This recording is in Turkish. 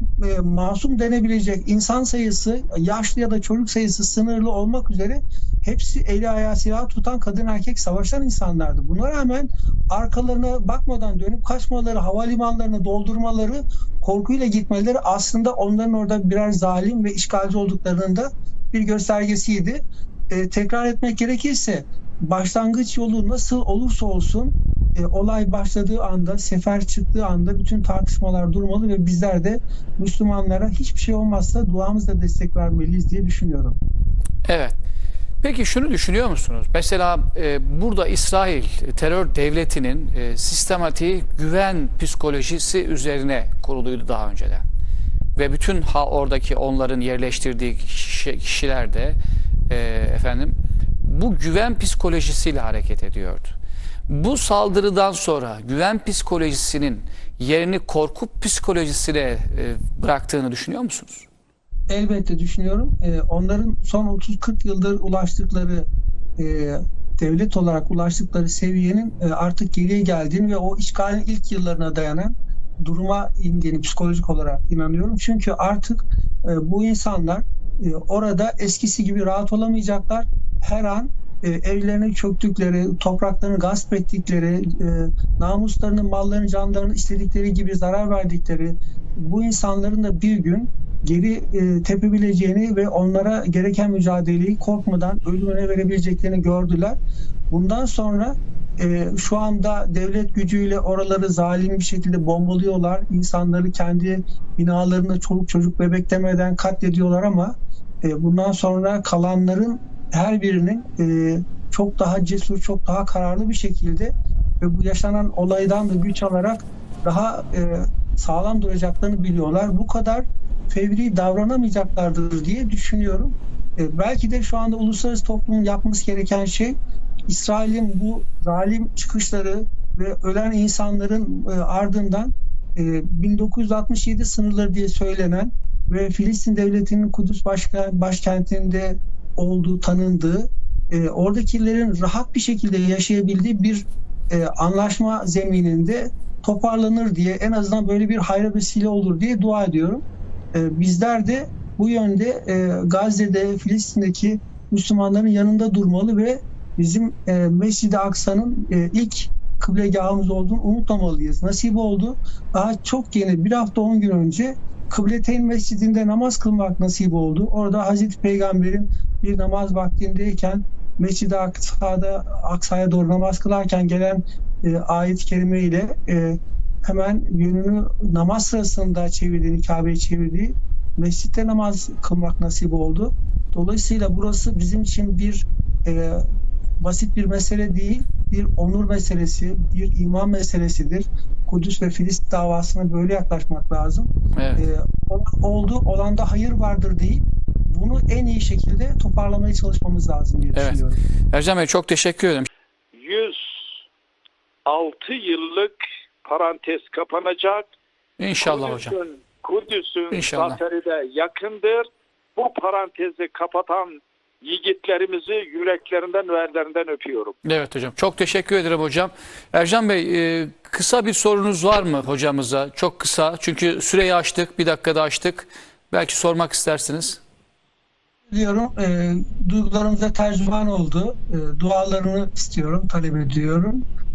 e, masum denebilecek insan sayısı, yaşlı ya da çocuk sayısı sınırlı olmak üzere hepsi eli ayağı silah tutan kadın erkek savaşan insanlardı. Buna rağmen arkalarına bakmadan dönüp kaçmaları, havalimanlarını doldurmaları, korkuyla gitmeleri aslında onların orada birer zalim ve işgalci olduklarının da bir göstergesiydi. E, tekrar etmek gerekirse başlangıç yolu nasıl olursa olsun e, olay başladığı anda, sefer çıktığı anda bütün tartışmalar durmalı ve bizler de Müslümanlara hiçbir şey olmazsa duamızla destek vermeliyiz diye düşünüyorum. Evet. Peki şunu düşünüyor musunuz? Mesela e, burada İsrail terör devletinin e, sistematiği güven psikolojisi üzerine kuruluydu daha önceden. Ve bütün ha oradaki onların yerleştirdiği kişi, kişiler de e, efendim bu güven psikolojisiyle hareket ediyordu. Bu saldırıdan sonra güven psikolojisinin yerini korku psikolojisine e, bıraktığını düşünüyor musunuz? Elbette düşünüyorum. E, onların son 30-40 yıldır ulaştıkları e, devlet olarak ulaştıkları seviyenin artık geriye geldiğini ve o işgalin ilk yıllarına dayanan duruma indiğini psikolojik olarak inanıyorum. Çünkü artık bu insanlar orada eskisi gibi rahat olamayacaklar. Her an e, evlerine çöktükleri, topraklarını gasp ettikleri, e, namuslarını, mallarını, canlarını istedikleri gibi zarar verdikleri bu insanların da bir gün geri e, tepebileceğini ve onlara gereken mücadeleyi korkmadan ölümüne verebileceklerini gördüler. Bundan sonra e, şu anda devlet gücüyle oraları zalim bir şekilde bombalıyorlar. İnsanları kendi binalarında çoluk çocuk bebek demeden katlediyorlar ama e, bundan sonra kalanların her birinin e, çok daha cesur, çok daha kararlı bir şekilde ve bu yaşanan olaydan da güç alarak daha e, sağlam duracaklarını biliyorlar. Bu kadar fevri davranamayacaklardır diye düşünüyorum. E, belki de şu anda uluslararası toplumun yapması gereken şey İsrail'in bu zalim çıkışları ve ölen insanların e, ardından e, 1967 sınırları diye söylenen ve Filistin devletinin Kudüs başka, başkentinde olduğu tanındığı, e, oradakilerin rahat bir şekilde yaşayabildiği bir e, anlaşma zemininde toparlanır diye en azından böyle bir hayra vesile olur diye dua ediyorum. E, bizler de bu yönde e, Gazze'de, Filistin'deki Müslümanların yanında durmalı ve bizim e, Mescid-i Aksa'nın e, ilk kıblegahımız olduğunu unutmamalıyız. Nasip oldu. Daha çok yeni bir hafta on gün önce Kıbleteyn Mescidinde namaz kılmak nasip oldu. Orada Hazreti Peygamber'in bir namaz vaktindeyken Mescid-i Aksa'da Aksa'ya doğru namaz kılarken gelen e, ayet-i kerime ile e, hemen yönünü namaz sırasında çevirdiğini, Kabe'ye çevirdiği mescitte namaz kılmak nasip oldu. Dolayısıyla burası bizim için bir e, basit bir mesele değil, bir onur meselesi, bir iman meselesidir. Kudüs ve Filistin davasına böyle yaklaşmak lazım. Evet. E, olan oldu, olanda hayır vardır deyip bunu en iyi şekilde toparlamaya çalışmamız lazım diye Evet. düşünüyorum. Ercan Bey çok teşekkür ederim. 106 yıllık parantez kapanacak. İnşallah hocam. Kudüs'ün, Kudüs'ün İnşallah. zaferi de yakındır. Bu parantezi kapatan yiğitlerimizi yüreklerinden ve ellerinden öpüyorum. Evet hocam. Çok teşekkür ederim hocam. Ercan Bey e, kısa bir sorunuz var mı hocamıza? Çok kısa. Çünkü süreyi açtık. Bir dakikada açtık. Belki sormak istersiniz. Diyorum, e, duygularımıza tercüman oldu. E, dualarını istiyorum, talep ediyorum.